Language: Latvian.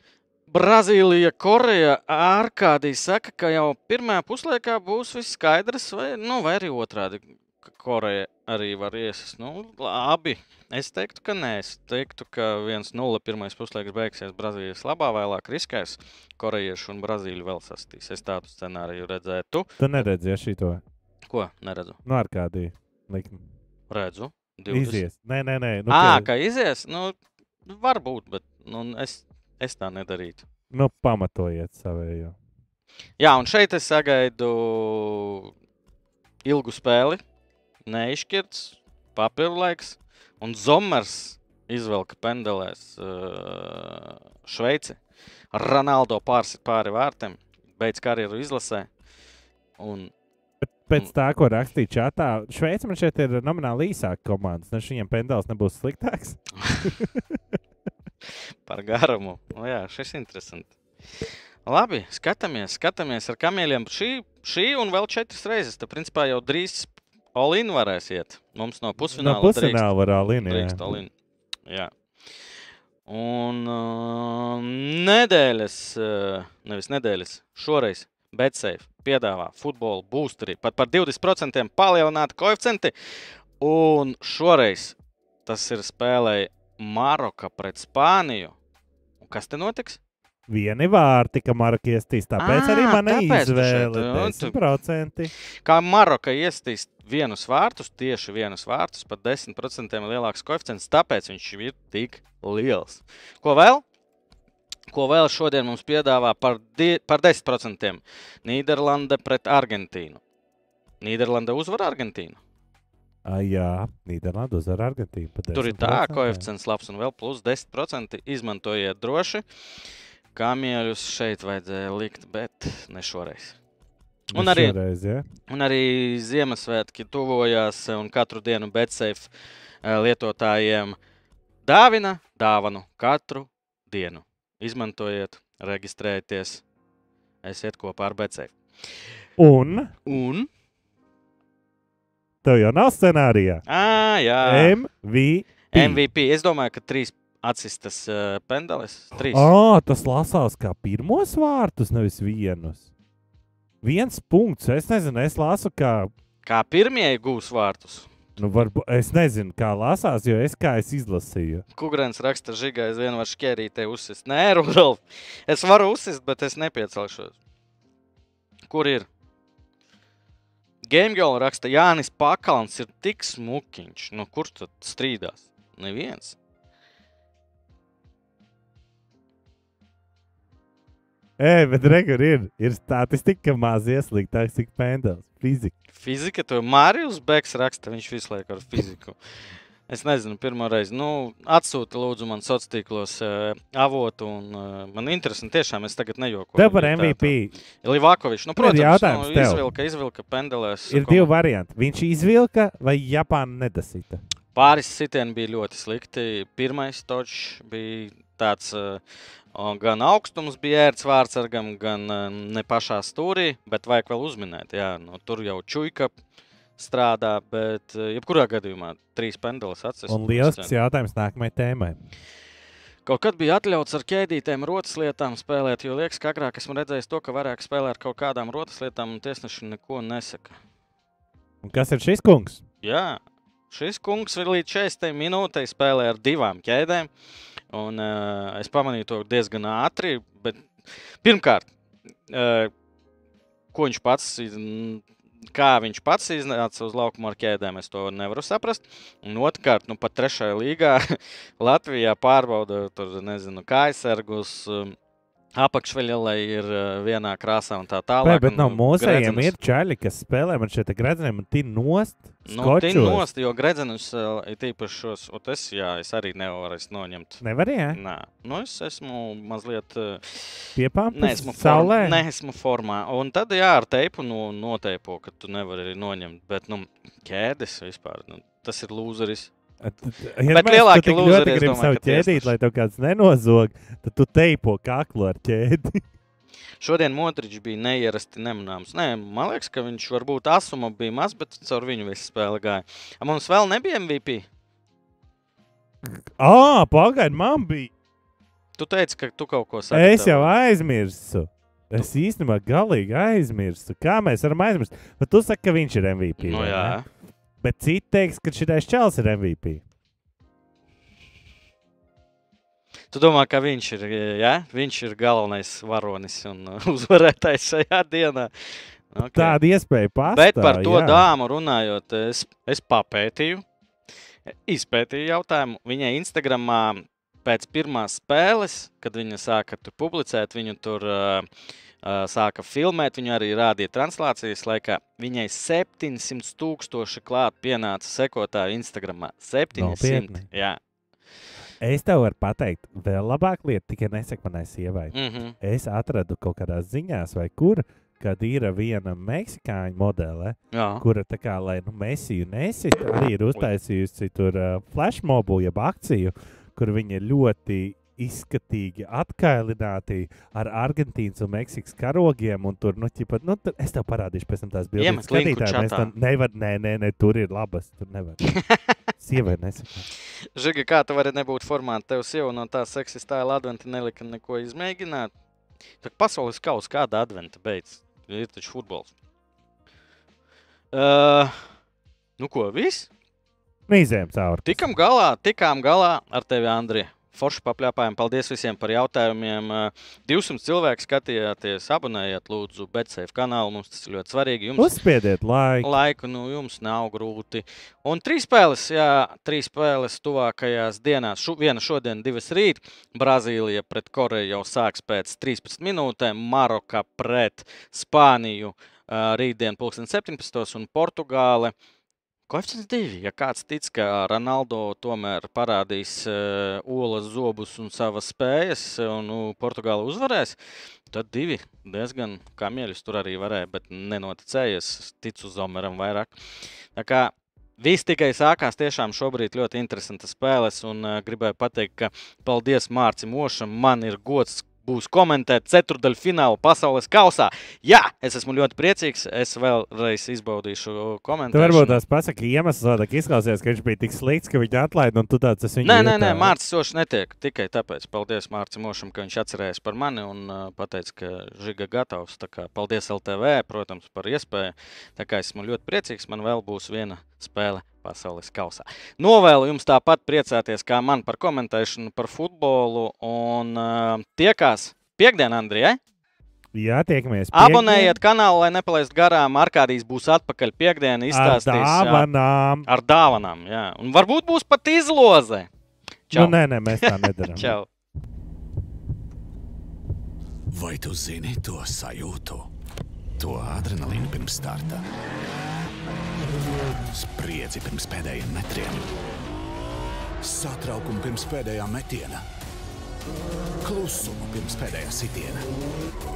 Brazīlija, Koreja, Arkādija saka, ka jau pirmā puslaikā būs viss skaidrs, vai, nu, vai arī otrādi. Ka Koreja arī var iesist. Nu, labi, es teiktu, ka nē. Es teiktu, ka 1-0 pirmais puslaiks beigsies Brazīlijas labā, vēlāk riskēs. Korejieši un Brazīļi vēl sastīs. Es tādu scenāriju redzētu. Tu neredzēji šito. Ko neredzu? Nu, ar kādī likmi. Redzu. 20. Izies. Nē, nē, nē. Nu, Ah, ka... izies? Nu, varbūt, bet nu, es, es tā nedarītu. nu pamatojiet savējo. Jā, un šeit es sagaidu ilgu spēli, neizšķirts, papīra laiks, un Zomers izvelka pendelēs uh, Šveici. Ronaldo pārsit pāri vārtiem, beidz karjeru izlasē. Un Pēc tā, ko rakstīja čatā, Šveice man šeit ir nomināli īsāka komanda. Nes viņiem pendels nebūs sliktāks. par garumu. Nu, jā, šis ir interesants. Labi, skatāmies, skatāmies ar kamieļiem. Šī, šī un vēl četras reizes. Tad, principā, jau drīz Olīna varēs iet. Mums no No pusfināla pusfināla var alīnija. Drīkst Olīna. Jā. Un uh, nedēļas, uh, nevis nedēļas, šoreiz BetSafe piedāvā futbola boosteri pat par 20% palielināti koeficienti. Un šoreiz tas ir spēlē Maroka pret Spāniju. Un kas te notiks? Vieni vārti, ka Maroka iestīs. Tāpēc Ā, arī izvēle nu, ir tu- 10%. Kā Maroka iestīs vienus vārtus, tieši vienus vārtus, pat 10% lielāks koeficients, tāpēc viņš ir tik liels. Ko vēl? Ko vēl šodien mums piedāvā par, di, par 10%? Nīderlande pret Argentīnu. Nīderlande uzvar Argentīnu. Ah, jā, Nīderlanda uzvar Argentīnu. Tur ir tā, 10%. koeficients labs un vēl plus 10%. Izmantojiet droši. Kamieļus šeit vajadzēja likt, bet ne šoreiz. Un arī- šoreiz, ja? Un arī Ziemassvētki tuvojās, un katru dienu BetSafe eh, lietotājiem dāvina dāvanu katru dienu. Izmantojiet, reģistrējieties, esiet kopā ar BetSafe. Un Un, tev jau nav scenārijā. ah, jā, MVP. MVP. Es domāju, ka trīs atsistas uh, pendeles. Trīs. Oh, tas lasās kā pirmos vārtus, nevis vienus. Viens punkts. Es nezinu, es lasu, kā. Kā pirmie gūs vārtus. Nu, varbūt, es nezinu, kā lasās, jo es kā es izlasīju. Kukurēns raksta, ka es vienu varu šķērīt, te uzsist. Nē, Rudolf, es varu uzsist, bet es nepiecelšos. Kur ir? Gamegala raksta, Jānis Pakalns ir tik smukiņš. Nu, kurš tad strīdās? Neviens. Ej, bet rekur ir, ir statistika, ka maz ieslīgtāks tik pendels. Fizika. Fizika, to Mārijus Beks raksta, viņš visu laiku ar fiziku. Es nezinu, pirmā reize. Nu, atsūti, lūdzu, man sociālos tīklos uh, avotu. Un, uh, man interesanti, tiešām es tagad nejokoju. Tev par MVP Livakovičs. Nu, protams, jautājums nu, tev. izvilka, izvilka pendelēs. ir divi varianti. Viņš izvilka vai Japāna nedasīta? Pāris sitieni bija ļoti slikti. Pirmais točs bija tāds. Gan augstums bija ērts vārdsargam, gan ne pašā stūrī, bet vajag vēl uzminēt. Jā, nu, tur jau čūka strādā, bet jebkurā gadījumā trīs pendeles atsevišķi. Un lielisks jautājums nākamajai tēmai. Kaut kad bija atļauts ar ķēdītēm rotas lietām spēlēt, jo liekas, ka agrāk esmu redzējis to, ka varētu spēlēt ar kaut kādām rotas lietām, un tiesneši neko nesaka. Un kas ir šis kungs? Jā, šis kungs ir līdz 40 minūtei spēlē ar divām ķēdēm. Un, uh, es pamanīju to diezgan ātri. Bet, pirmkārt, uh, ko viņš pats, kā viņš pats iznāca uz laukuma ar ķēdēm, es to nevaru saprast. Un otrkārt, nu, pat trešajā līgā Latvijā pārbauda tur, nezinu, kājsargus. Um, Apakšveļai ir uh, vienā krāsā un tā tālāk. bet no un, Gredzenus- ir čaļi, kas spēlē man šeit gredzeniem un tī nost. Nu, tā nost, jo gredzenus uh, ir tīpaši šos, ot es, jā, es arī nevaru es noņemt. Nevar, jā? Nē, nu es esmu mazliet. Uh, Piepāmpis neesmu saulē. formā. Neesmu formā. Un tad, jā, ar teipu nu, noteipo, ka tu nevari arī noņemt. Bet, nu, ķēdes vispār, nu, tas ir lūzeris. Ja Bet lielākie tu lūzeri, es domāju, savu ķēdīt, lai tev kāds nenozog, tad tu teipo kaklu ar ķēdi. Šodien Modričs bija neierasti nemanāms. Nē, man liekas, ka viņš varbūt asuma bija maz, bet caur viņu visu spēli gāja. A, mums vēl nebija MVP. Ā, pagaidi, man bija. Tu teici, ka tu kaut ko Es sagatavoji. jau aizmirsu. Es īstenībā galīgi aizmirsu. Kā mēs varam aizmirst? Bet tu saki, ka viņš ir MVP. Nu, vai jā. ne? Bet citi teiks, ka šis čels ir MVP. Tu domā, ka viņš ir, ja? viņš ir galvenais varonis un uzvarētājs šajā dienā. Okay. Tāda iespēja pastāv. Bet par to jā. dāmu runājot, es, es papētīju, izpētīju jautājumu. Viņai Instagramā pēc pirmās spēles, kad viņa sāka tur publicēt, viņu tur uh, uh, sāka filmēt, viņu arī rādīja translācijas laikā. Viņai 700 tūkstoši klāt pienāca sekotāju Instagramā. 700. Nopietni? Jā. Es tev varu pateikt, vēl labāk lieta, tikai nesaka manai sievai. Mm -hmm. Es atradu kaut kādās ziņās, vai kur, kad ir viena meksikāņu modele, Jā. kura tā kā, lai nu, Mēsiju nesit, arī ir uztaisījusi tur uh, flashmobu, jeb akciju, kur viņi ir ļoti izskatīgi atkailināti ar Argentīnas un Meksikas karogiem. Un tur, nu, ķipa, nu, tur, es tev parādīšu pēc tam tās bildes. Skatītājiem es tam nevaru, nē, nē, nē, tur ir labas, tur nevar. Sievai nesaka. Žiga, kā tu vari nebūt formā? Tev sieva no tā seksistā adventa nelika neko izmēģināt. Tā pasaules kausa kāda adventa beidzas. Ir taču futbols. Uh, nu ko, viss? Mīzēm cauri. Tikam galā, tikām galā ar tevi, Andrija. Forši papļāpājām. Paldies visiem par jautājumiem. Uh, 200 cilvēku skatījāties, abonējiet, lūdzu, Betsafe kanālu. Mums tas ir ļoti svarīgi. Jums Uzspiediet laiku. laiku, nu, jums nav grūti. Un trīs spēles, jā, trīs spēles tuvākajās dienās. Šu, viena šodien, divas rīt. Brazīlija pret Koreju jau sāks pēc 13 minūtēm, Maroka pret Spāniju ā, rītdien, 2017. un Portugāle. Koeficients divi. Ja kāds tic, ka Ronaldo tomēr parādīs uh, olas zobus un savas spējas, un nu, Portugāla uzvarēs, tad divi diezgan kamieļus tur arī varēja, bet nenoticēja. Es ticu Zomeram vairāk. Tā kā Viss tikai sākās. Tiešām šobrīd ļoti interesantas spēles. Un uh, gribēju pateikt, ka paldies Mārcis Mošam. Man ir gods būs komentēt ceturdaļu finālu pasaules kausā. Jā, es esmu ļoti priecīgs. Es vēlreiz izbaudīšu komentāru. varbūt tās pasaki iemesls, kādēļ izklausījās, ka viņš bija tik slikts, ka viņš atlaida, un tu tāds - es viņu. Nē, nē, nē. Mārcis Sošs netiek. Tikai tāpēc. Paldies Mārcis Mošam, ka viņš atcerējās par mani un uh, pateica, ka Žiga gatavs. Tā kā paldies LTV, protams, par iespēju. Tā kā esmu ļoti priecīgs. Man vēl būs viena spēle pasaules kausā. Novēlu jums tāpat priecāties kā man par komentēšanu par futbolu. Un uh, tiekās piekdien, Andrija. Jā, tiekamies. Abonējiet kanālu, lai nepalaistu garām. Arkādijs būs atpakaļ piekdienā. Ar Izstāstīs jā, dāvanām. ar dāvanām. Jā. Un varbūt būs pat izloze. Čau. Nu, nē, nē, mēs tā nedarām. Čau. Vai tu zini to sajūtu? To adrenalīnu pirms starta, spriedzi pirms pēdējiem metriem, satraukumu pirms pēdējā metiena, klusumu pirms pēdējā sitiena